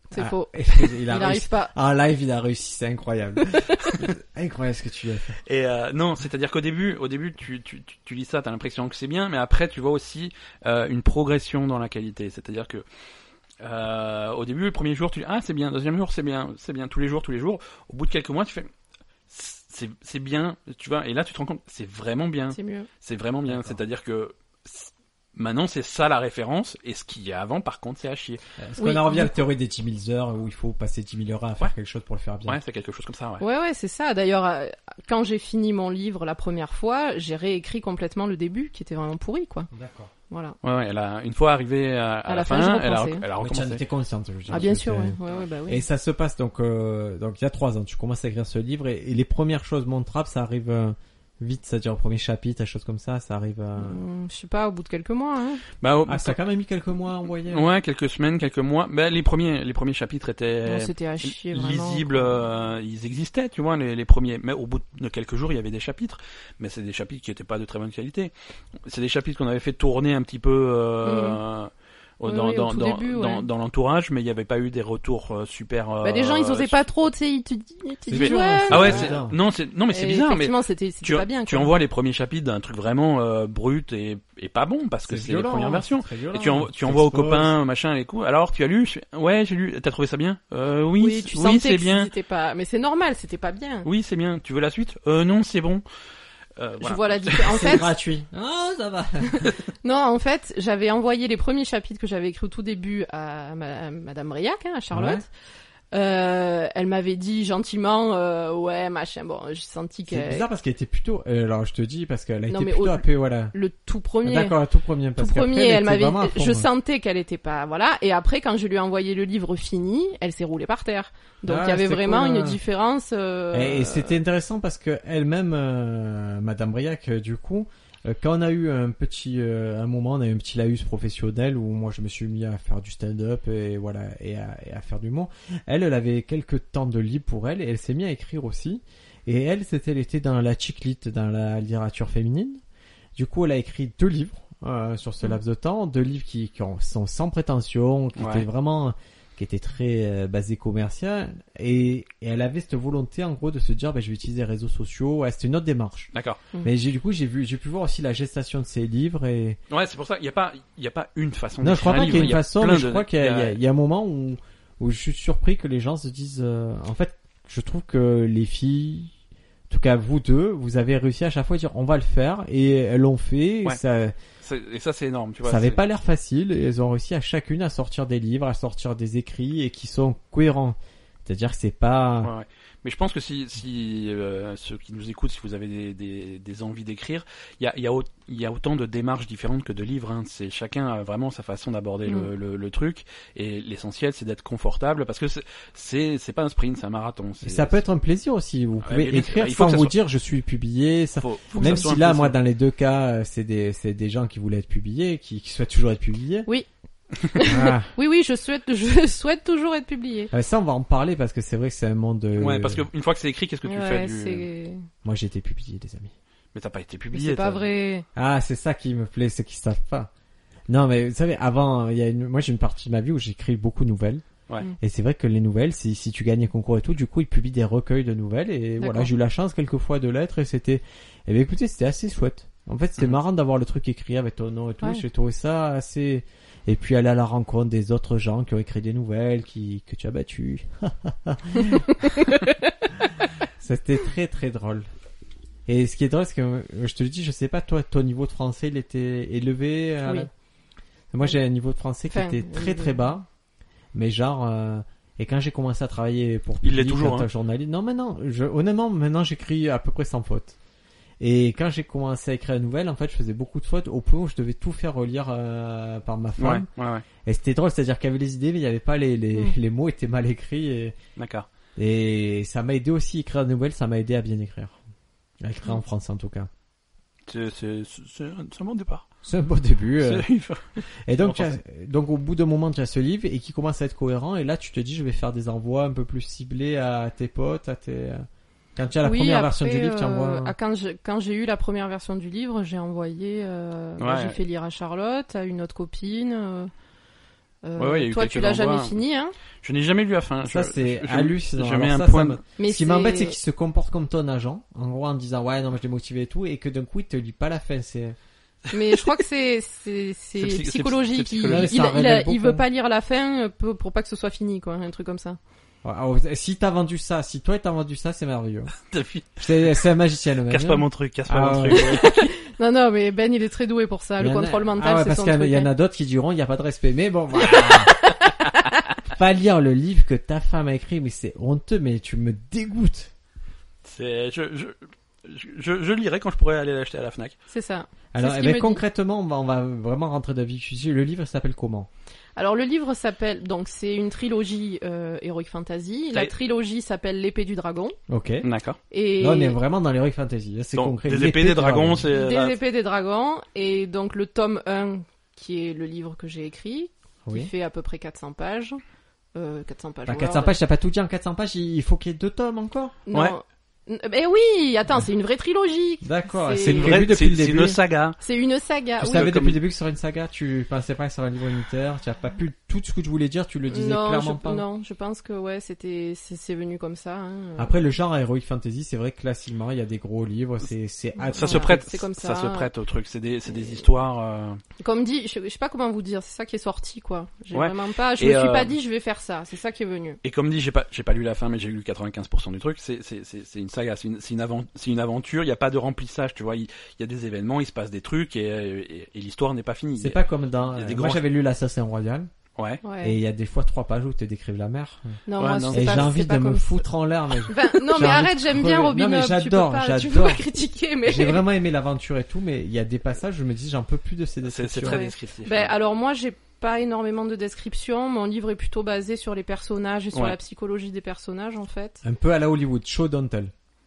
C'est Ah, faux. Il Il a réussi. n'arrive pas. En live, il a réussi, c'est incroyable. incroyable ce que tu as fait. Et euh, non, c'est-à-dire qu'au début, au début, tu, tu, tu, tu lis ça, t'as l'impression que c'est bien, mais après, tu vois aussi euh, une progression dans la qualité. C'est-à-dire que euh, au début, le premier jour, tu dis ah c'est bien, deuxième jour, c'est bien, c'est bien, tous les jours, tous les jours. Au bout de quelques mois, tu fais c'est c'est bien, tu vois. Et là, tu te rends compte, c'est vraiment bien, C'est mieux. c'est vraiment bien. D'accord. C'est-à-dire que c'est- maintenant, c'est ça la référence, et ce qu'il y a avant, par contre, c'est à chier. Est-ce Oui, qu'on en revient à la du théorie des 10 000 heures où il faut passer 10 000 heures à faire quelque chose pour le faire bien Ouais, c'est quelque chose comme ça. Ouais. Ouais, ouais, c'est ça. D'ailleurs, euh, quand j'ai fini mon livre la première fois, j'ai réécrit complètement le début, qui était vraiment pourri, quoi. D'accord. Voilà. Ouais, ouais, elle a, une fois arrivée à, à À la la fin, fin, je elle, a, repensais. elle Mais tu a en recommencé. étais consciente. je veux dire, Ah, bien tu sûr, étais- ouais. Ouais, ouais, bah oui. Et ça se passe donc, euh, donc il y a trois ans, tu commences à écrire ce livre et, et les premières choses montrables, ça arrive euh, vite, c'est-à-dire au premier chapitre, des choses comme ça, ça arrive. euh, Mm. Hum, Je sais pas, au bout de quelques mois, hein. Bah, au- Ah, ça a quand même mis quelques mois à envoyer. Ouais, quelques semaines, quelques mois. Ben, les premiers, les premiers chapitres étaient Non, c'était à chier, vraiment. lisibles. euh, ils existaient, tu vois, les, les premiers. Mais au bout de quelques jours, il y avait des chapitres. Mais c'est des chapitres qui n'étaient pas de très bonne qualité. C'est des chapitres qu'on avait fait tourner un petit peu euh, au- Mhm. Oui, dans, oui, au dans, tout dans, début, ouais. dans, dans l'entourage, mais il n'y avait pas eu des retours euh, super. euh, Bah, les gens, ils osaient pas trop, tu sais, ils te disent, ils te C'est disent, dur, hein, ouais. Ah ouais, C'est c'est... bizarre. non, c'est non, mais c'est Et bizarre. Mais Effectivement, c'était c'était tu, pas bien, tu quoi. envoies les premiers chapitres d'un truc vraiment euh, brut et, et pas bon parce que C'est c'est, violent, les premières hein, versions. c'est très violent. Et tu, envo- tu envoies aux t'exposes. copains, machin, les coups. Alors, tu as lu Je fais, Ouais, j'ai lu. T'as trouvé ça bien euh, Oui, Oui, c- tu oui, sentais c'est que bien. c'était pas, mais c'est normal, c'était pas bien. Oui, c'est bien. Tu veux la suite euh, Non, c'est bon. Euh, Je voilà. vois la différence. En C'est fait, gratuit. Ah, ça va. Non, en fait, j'avais envoyé les premiers chapitres que j'avais écrits au tout début à, ma- à Madame Briac, hein, à Charlotte. Euh, elle m'avait dit gentiment, euh, ouais, machin. Bon, j'ai senti que C'est bizarre parce qu'elle était plutôt. euh, alors je te dis parce qu'elle a Non, été mais plutôt au- happée, voilà. le tout premier, D'accord, le tout premier. tout Parce qu'après, premier, elle était m'avait, vraiment à fond, hein. je ouais. sentais qu'elle était pas, voilà. Et après, quand je lui ai envoyé le livre fini, elle s'est roulée par terre. Donc Ah, il y avait c'est vraiment cool, une hein. différence. euh, Et, et c'était intéressant parce que elle-même, euh, Madame Briac, euh, du coup, euh, quand on a eu un petit, euh, un moment, on a eu un petit laïus professionnel où moi je me suis mis à faire du stand-up et voilà et à, et à faire du mot. Elle, elle avait quelques temps de libre pour elle et elle s'est mise à écrire aussi. Et elle, c'était, elle était dans la chiclite, dans la littérature féminine. Du coup, elle a écrit deux livres euh, sur ce laps de temps, deux livres qui, qui ont- sont sans prétention, qui Ouais. étaient vraiment, qui qui était très euh, basée commerciale, et, et elle avait cette volonté en gros de se dire, bah, je vais utiliser les réseaux sociaux. Ouais, c'était une autre démarche. D'accord. Mais j'ai du coup j'ai vu j'ai pu voir aussi la gestation de ces livres et Ouais, c'est pour ça. Il n'y a pas, il y a pas une façon. non je d'écrire crois un pas qu'il y ait livre, une a façon plein mais je de- crois qu'il y, a- il il y a- il y a un moment où où je suis surpris que les gens se disent euh, en fait je trouve que les filles en tout cas vous deux vous avez réussi à chaque fois à dire on va le faire et elles l'ont fait Ouais. ça c'est- Et ça, c'est énorme. Tu vois, ça avait c'est- pas l'air facile et elles ont réussi à chacune à sortir des livres à sortir des écrits et qui sont cohérents c'est-à-dire que c'est pas Ouais, ouais. Mais je pense que si, si euh, ceux qui nous écoutent, si vous avez des, des, des envies d'écrire, il y a, il y, a au- il y a autant de démarches différentes que de livres. hein. C'est chacun a vraiment sa façon d'aborder Mm. le, le, le truc. Et l'essentiel, c'est d'être confortable parce que c'est- c'est c'est pas un sprint, c'est un marathon. et C'est- ça peut être un plaisir aussi vous Ouais, pouvez mais bien sûr, écrire il faut sans que ça vous soit- dire je suis publié ça faut- faut que Même ça soit si un là, plaisir. moi, dans les deux cas, euh, c'est des, c'est des gens qui voulaient être publiés, qui, qui souhaitent toujours être publiés. Oui. Ah. Oui, oui, je souhaite, je souhaite toujours être publié. Ah, mais ça, on va en parler parce que c'est vrai que c'est un monde. euh, Ouais, parce que une fois que c'est écrit, qu'est-ce que tu fais Ouais, du... c'est, Moi, j'ai été publié, les amis. Mais t'as pas été mais publié. c'est pas t'as- vrai. Ah, c'est ça qui me plaît, ceux qui savent pas. Non, mais vous savez, avant, euh, il y a une... moi, j'ai une partie de ma vie où j'écris beaucoup de nouvelles. Ouais. Mm. Et c'est vrai que les nouvelles, si, si tu gagnes un concours et tout, du coup, ils publient des recueils de nouvelles. Et D'accord. voilà, j'ai eu la chance quelquefois de l'être et c'était, eh bien, écoutez, c'était assez chouette. En fait, c'était Mhm. marrant d'avoir le truc écrit avec ton nom et tout. Ouais. J'ai trouvé ça assez, et puis aller à la rencontre des autres gens qui ont écrit des nouvelles, qui, que tu as battu. c'était très, très drôle. Et ce qui est drôle, c'est que euh, je te le dis, je sais pas, toi, ton niveau de français, il était élevé. euh, Oui. Moi, j'ai un niveau de français qui Enfin, euh, était très élevé. très bas, mais genre. euh, et quand j'ai commencé à travailler pour Il l'est Public, toujours, en tant que hein. journaliste, non, maintenant, je, honnêtement, maintenant j'écris à peu près sans faute. Et quand j'ai commencé à écrire la nouvelle, en fait, je faisais beaucoup de fautes au point où je devais tout faire relire euh, par ma Ouais, femme. ouais, ouais. Et c'était drôle, c'est-à-dire qu'il y avait les idées, mais il n'y avait pas les les, Mm. les mots étaient mal écrits et, D'accord. et ça m'a aidé aussi, écrire la nouvelle, ça m'a aidé à bien écrire. À écrire en français en tout cas. C'est c'est- c'est- c'est un c'est un bon départ. C'est un bon début. euh. C'est- Et donc, en tu as- donc au bout d'un moment, tu as ce livre et qui commence à être cohérent. Et là, tu te dis, je vais faire des envois un peu plus ciblés à tes potes, à tes. euh, Quand tu as la oui, première après, version du livre, tu euh, envoies. ah, quand j'ai quand j'ai eu la première version du livre, j'ai envoyé, euh, moi, Ouais. j'ai fait lire à Charlotte, à une autre copine. euh, euh, Ouais, ouais, il y a eu toi, quelques tu l'as jamais envois. fini, hein Je n'ai jamais lu la fin. Ça, Ah, Je- c'est je- je- hallucinant. Je mets Alors un ça, ça point. me- Mais Ce qui m'embête, c'est qu'il se comporte comme ton agent, en gros, en disant ouais, non, mais je l'ai motivé et tout, et que d'un coup, il te lit pas la fin. C'est Mais je crois que c'est c'est c'est C'est psy- c'est psychologique. psy- Il, c'est psychologique. il, Ça il, a- révèle il beaucoup. hein. veut pas lire la fin euh, pour, pour pas que ce soit fini, quoi, un truc comme ça. Alors, oh, si t'as vendu ça, si toi t'as vendu ça, c'est merveilleux. T'as vu C'est c'est un magicien le mec. Casse pas mon truc, casse pas Ah mon ouais. truc. Non, non, mais Ben, il est très doué pour ça. Il Le y en a- contrôle mental, Ah ouais, c'est parce son qu'il y en a- truc. il y en hein. a d'autres qui diront il n'y a pas de respect, mais bon. Voilà. pas lire le livre que ta femme a écrit, mais c'est honteux, mais tu me dégoûtes. C'est, je, je, je, je- je lirai quand je pourrai aller l'acheter à la Fnac. C'est ça. Alors, C'est ce eh qu'il ben, me dit. concrètement, on va, on va vraiment rentrer dans le vif du sujet. Le livre s'appelle comment Alors le livre s'appelle donc c'est une trilogie euh, heroic fantasy. La Et- trilogie s'appelle l'épée du dragon Ok. D'accord. et Là, on est vraiment dans l'heroic fantasy. là, C'est Donc, concret. des L'épée épées, des du dragon. dragons, c'est. euh, des la- épées des dragons et donc le tome 1 qui est le livre que j'ai écrit qui Oui. fait à peu près 400 pages. Euh, 400 pages. Bah, Word. 400 pages, t'as pas tout dit en 400 pages. Il faut qu'il y ait deux tomes encore. Non. Ouais. N- Eh oui, attends, c'est une vraie trilogie. D'accord. C'est- C'est C'est une prévu vraie, depuis c'est le c'est début. une saga. C'est une saga. Tu oui. savais Comme- depuis le début que sur une saga, tu pensais pas sur un livre unitaire. Tu as pas pu tout ce que tu voulais dire. Tu le disais non, clairement je, pas. non, je pense que ouais, c'était c'est c'est venu comme ça. hein. Après, le genre heroic fantasy, c'est vrai que classiquement, il y a des gros livres. C'est c'est Ça Voilà, se prête. c'est comme ça. ça. se prête au truc. C'est des, c'est des histoires. euh, Comme dit, je, je sais pas comment vous dire, c'est ça qui est sorti quoi. J'ai Ouais. vraiment pas, je Et, me suis euh, pas dit je vais faire ça, c'est ça qui est venu. Et comme dit, j'ai pas, j'ai pas lu la fin, mais j'ai lu 95% du truc. C'est, c'est, c'est, c'est une saga. C'est une, c'est une, aven- c'est une aventure. Il n'y a pas de remplissage. Tu vois, il il y a des événements, il se passe des trucs et, euh, et, et l'histoire n'est pas finie. C'est pas comme dans. Il y a des euh, Moi, grands- j'avais lu l'Assassin Royal. Ouais. Ouais. Et il y a des fois trois pages où ils te décrivent la mer. Non, Ouais, moi, non. c'est Et pas- j'ai c'est envie pas de me comme- foutre en l'air, mais Enfin, non, J'ai mais envie arrête, de j'aime bien crever. Robin Non, mais Hood. Tu peux j'adore, pas, tu peux j'adore. pas critiquer, mais. J'ai vraiment aimé l'aventure et tout, mais il y a des passages, je me dis, j'en peux plus de ces C'est, c'est descriptions. très Ouais. descriptif. Ben, alors moi, j'ai pas énormément de descriptions. Mon livre est plutôt basé sur les personnages et sur Ouais. la psychologie des personnages, en fait. Un peu à la Hollywood, show don't tell.